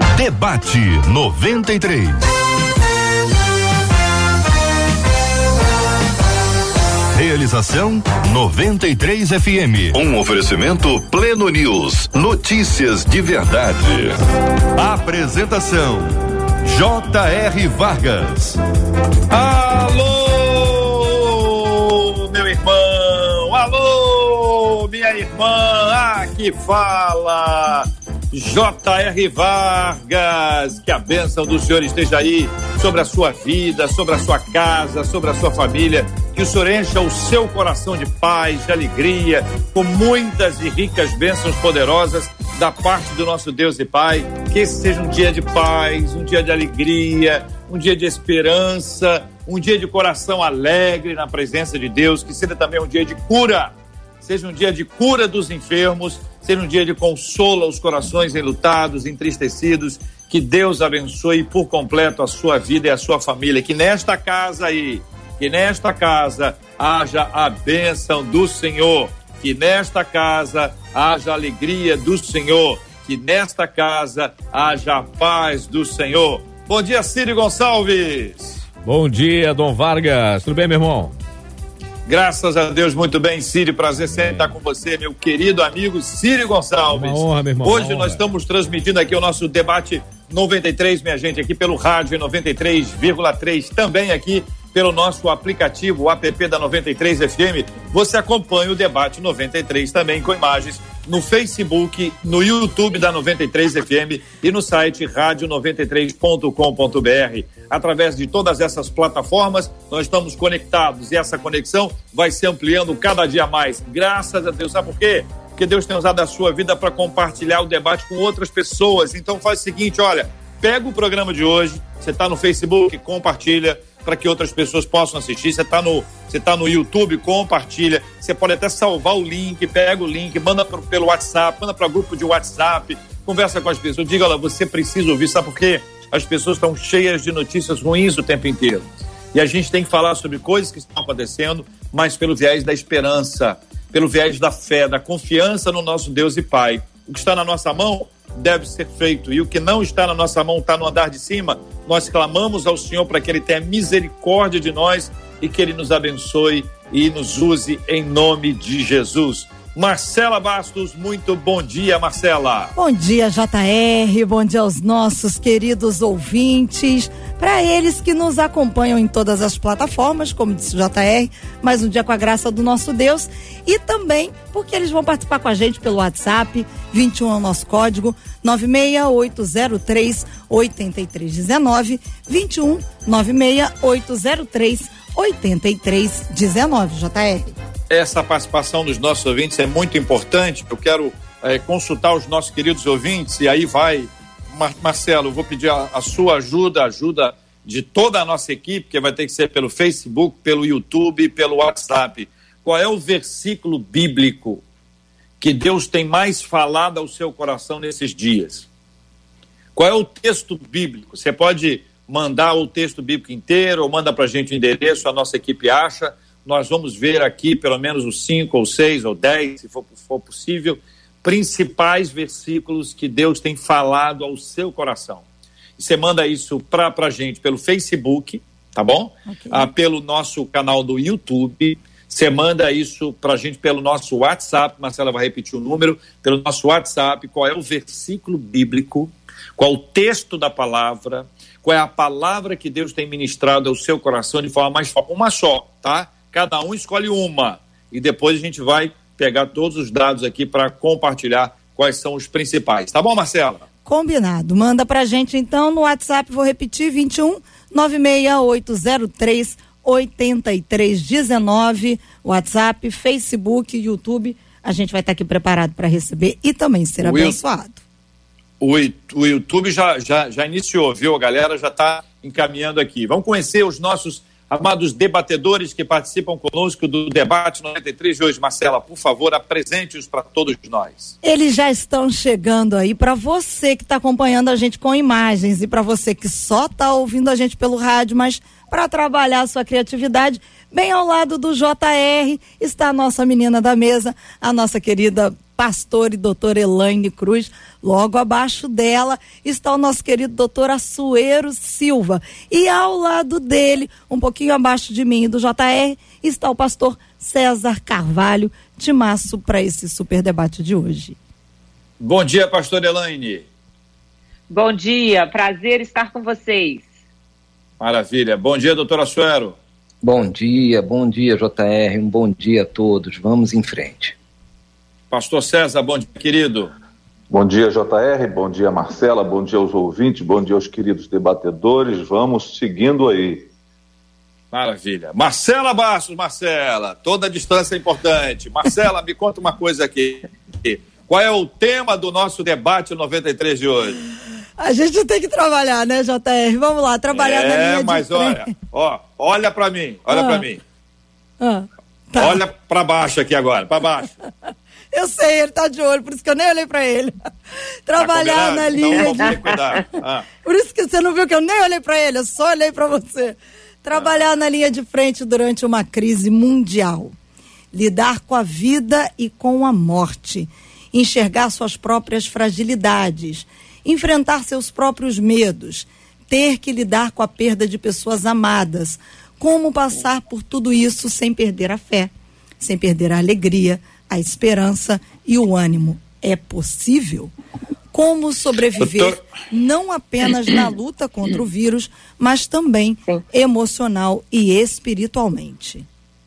Debate 93. Realização 93 FM. Um oferecimento Pleno News. Notícias de verdade. Apresentação J.R. Vargas. Alô, irmã. Aqui fala J.R. Vargas, que a bênção do Senhor esteja aí sobre a sua vida, sobre a sua casa, sobre a sua família. Que o Senhor encha o seu coração de paz, de alegria, com muitas e ricas bênçãos poderosas da parte do nosso Deus e Pai. Que esse seja um dia de paz, um dia de alegria, um dia de esperança, um dia de coração alegre na presença de Deus. Que seja também um dia de cura, seja um dia de cura dos enfermos Seja um dia de consolo aos corações enlutados, entristecidos. Que Deus abençoe por completo a sua vida e a sua família. Que nesta casa aí, que nesta casa haja a bênção do Senhor. Que nesta casa haja a alegria do Senhor. Que nesta casa haja a paz do Senhor. Bom dia, Círio Gonçalves. Bom dia, Dom Vargas. Tudo bem, meu irmão? Graças a Deus, muito bem, Círio. Prazer sempre estar com você, meu querido amigo Círio Gonçalves. Uma honra, meu irmão. Hoje nós estamos transmitindo aqui o nosso debate 93, minha gente, aqui pelo rádio 93,3, também aqui pelo nosso aplicativo, o app da 93 FM. Você acompanha o debate 93 também com imagens no Facebook, no YouTube da 93 FM e no site rádio93.com.br. Através de todas essas plataformas, nós estamos conectados e essa conexão vai se ampliando cada dia mais. Graças a Deus. Sabe por quê? Porque Deus tem usado a sua vida para compartilhar o debate com outras pessoas. Então faz o seguinte, olha, pega o programa de hoje, você está no Facebook, compartilha para que outras pessoas possam assistir. Você está no, você tá no YouTube, compartilha. Você pode até salvar o link, pega o link, manda pro, pelo WhatsApp, manda para grupo de WhatsApp, conversa com as pessoas, diga lá, você precisa ouvir, sabe por quê? As pessoas estão cheias de notícias ruins o tempo inteiro. E a gente tem que falar sobre coisas que estão acontecendo, mas pelo viés da esperança, pelo viés da fé, da confiança no nosso Deus e Pai. O que está na nossa mão deve ser feito. E o que não está na nossa mão está no andar de cima. Nós clamamos ao Senhor para que Ele tenha misericórdia de nós e que Ele nos abençoe e nos use em nome de Jesus. Marcela Bastos, muito bom dia, Marcela. Bom dia, JR, bom dia aos nossos queridos ouvintes, para eles que nos acompanham em todas as plataformas, como disse o JR, mais um dia com a graça do nosso Deus, e também porque eles vão participar com a gente pelo WhatsApp, 21 é o nosso código, 96803 8319, 21 96803 8319, JR essa participação dos nossos ouvintes é muito importante. Eu quero é, consultar os nossos queridos ouvintes e aí vai, Mar Marcelo, vou pedir a, a, sua ajuda, ajuda de toda a nossa equipe, que vai ter que ser pelo Facebook, pelo YouTube, pelo WhatsApp. Qual é o versículo bíblico que Deus tem mais falado ao seu coração nesses dias? Qual é o texto bíblico? Você pode mandar o texto bíblico inteiro ou manda para a gente o endereço, a nossa equipe acha nós vamos ver aqui pelo menos os cinco ou seis ou dez, se for, for possível, principais versículos que Deus tem falado ao seu coração. E você manda isso para a gente pelo Facebook, tá bom? Okay. Ah, pelo nosso canal do YouTube. Você manda isso para a gente pelo nosso WhatsApp. Marcela vai repetir o número. Pelo nosso WhatsApp, qual é o versículo bíblico, qual o texto da palavra, qual é a palavra que Deus tem ministrado ao seu coração de forma mais uma só, tá? Cada um escolhe uma e depois a gente vai pegar todos os dados aqui para compartilhar quais são os principais. Tá bom, Marcela? Combinado. Manda pra gente então no WhatsApp, vou repetir, 21 96803 8319, WhatsApp, Facebook, YouTube. A gente vai estar aqui preparado para receber e também ser o abençoado. O, o YouTube já, já, já iniciou, viu? A galera já está encaminhando aqui. Vamos conhecer os nossos Amados debatedores que participam conosco do debate 93 de hoje, Marcela, por favor, apresente-os para todos nós. Eles já estão chegando aí para você que está acompanhando a gente com imagens e para você que só está ouvindo a gente pelo rádio, mas para trabalhar a sua criatividade, bem ao lado do JR está a nossa menina da mesa, a nossa querida pastor e doutor Elaine Cruz. Logo abaixo dela está o nosso querido doutor Assuero Silva. E ao lado dele, um pouquinho abaixo de mim e do JR, está o pastor César Carvalho, de maço para esse super debate de hoje. Bom dia, pastor Elaine. Bom dia, prazer estar com vocês. Maravilha. Bom dia, doutor Assuero. Bom dia, bom dia, JR. Um bom dia a todos. Vamos em frente. Pastor César, bom dia, querido. Bom dia, JR. Bom dia, Marcela. Bom dia aos ouvintes. Bom dia aos queridos debatedores. Vamos seguindo aí. Maravilha. Marcela Bastos, Marcela. Toda a distância é importante. Marcela, me conta uma coisa aqui. Qual é o tema do nosso debate 93 de hoje? A gente tem que trabalhar, né, JR? Vamos lá, trabalhar é, na linha mas de frente. olha, ó, olha para mim, olha ah. para mim. Ah, tá. Olha para baixo aqui agora, para baixo. Eu sei, ele tá de olho, por isso que eu nem olhei para ele. Trabalhar tá na linha então, de... ah. Por isso que você não viu que eu nem olhei para ele, eu só olhei para você. Trabalhar ah. na linha de frente durante uma crise mundial. Lidar com a vida e com a morte. Enxergar suas próprias fragilidades enfrentar seus próprios medos, ter que lidar com a perda de pessoas amadas. Como passar por tudo isso sem perder a fé, sem perder a alegria, a esperança e o ânimo? É possível? Como sobreviver Doutor... não apenas na luta contra o vírus, mas também emocional e espiritualmente?